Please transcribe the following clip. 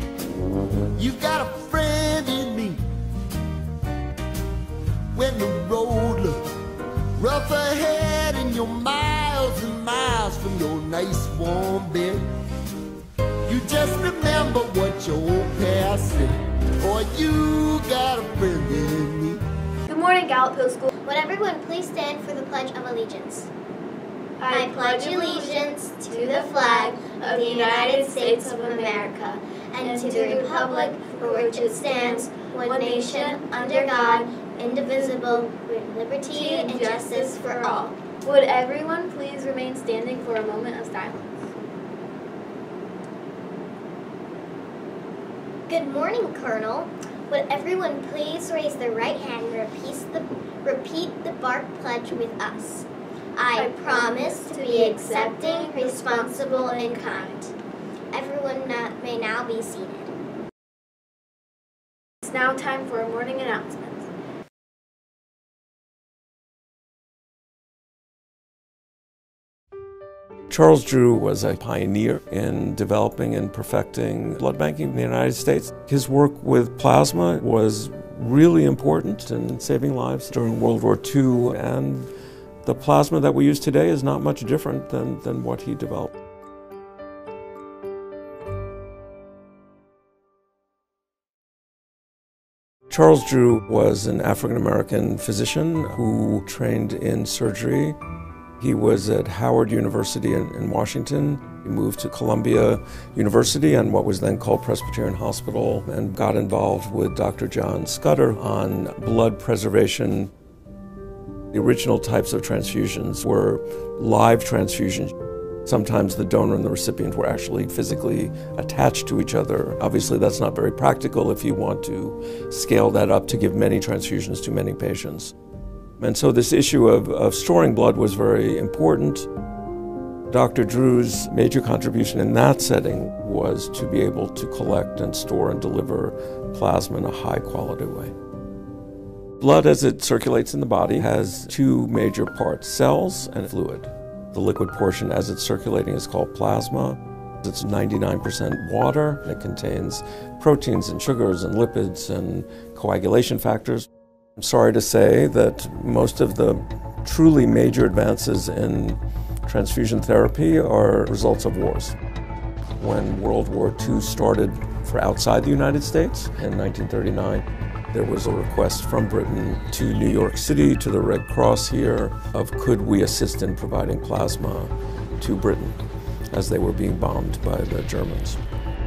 when the road looks rough ahead and you're miles and miles from your nice warm bed. You just remember what your old past said, or you got a friend in me. Good morning, Gallup Hill School. Would everyone please stand for the Pledge of Allegiance? I, I pledge allegiance to the flag of the United States of America and to the republic for which it stands, one nation, under God, indivisible, with liberty and justice for all. Would everyone please remain standing for a moment of silence? Good morning, Colonel. Would everyone please raise their right hand and repeat the, repeat the BARC pledge with us? I promise to be accepting, responsible, and kind. Everyone may now be seated. It's now time for a morning announcement. Charles Drew was a pioneer in developing and perfecting blood banking in the United States. His work with plasma was really important in saving lives during World War II, and the plasma that we use today is not much different than, than what he developed. Charles Drew was an African American physician who trained in surgery. He was at Howard University in, in, Washington. He moved to Columbia University and what was then called Presbyterian Hospital and got involved with Dr. John Scudder on blood preservation. The original types of transfusions were live transfusions. Sometimes the donor and the recipient were actually physically attached to each other. Obviously, that's not very practical if you want to scale that up to give many transfusions to many patients. And so, this issue of, of storing blood was very important. Dr. Drew's major contribution in that setting was to be able to collect and store and deliver plasma in a high quality way. Blood, as it circulates in the body, has two major parts cells and fluid. The liquid portion, as it's circulating, is called plasma. It's 99% water. It contains proteins and sugars and lipids and coagulation factors. I'm sorry to say that most of the truly major advances in transfusion therapy are results of wars. When World War II started for outside the United States in 1939, there was a request from Britain to New York City, to the Red Cross here, of could we assist in providing plasma to Britain as they were being bombed by the Germans.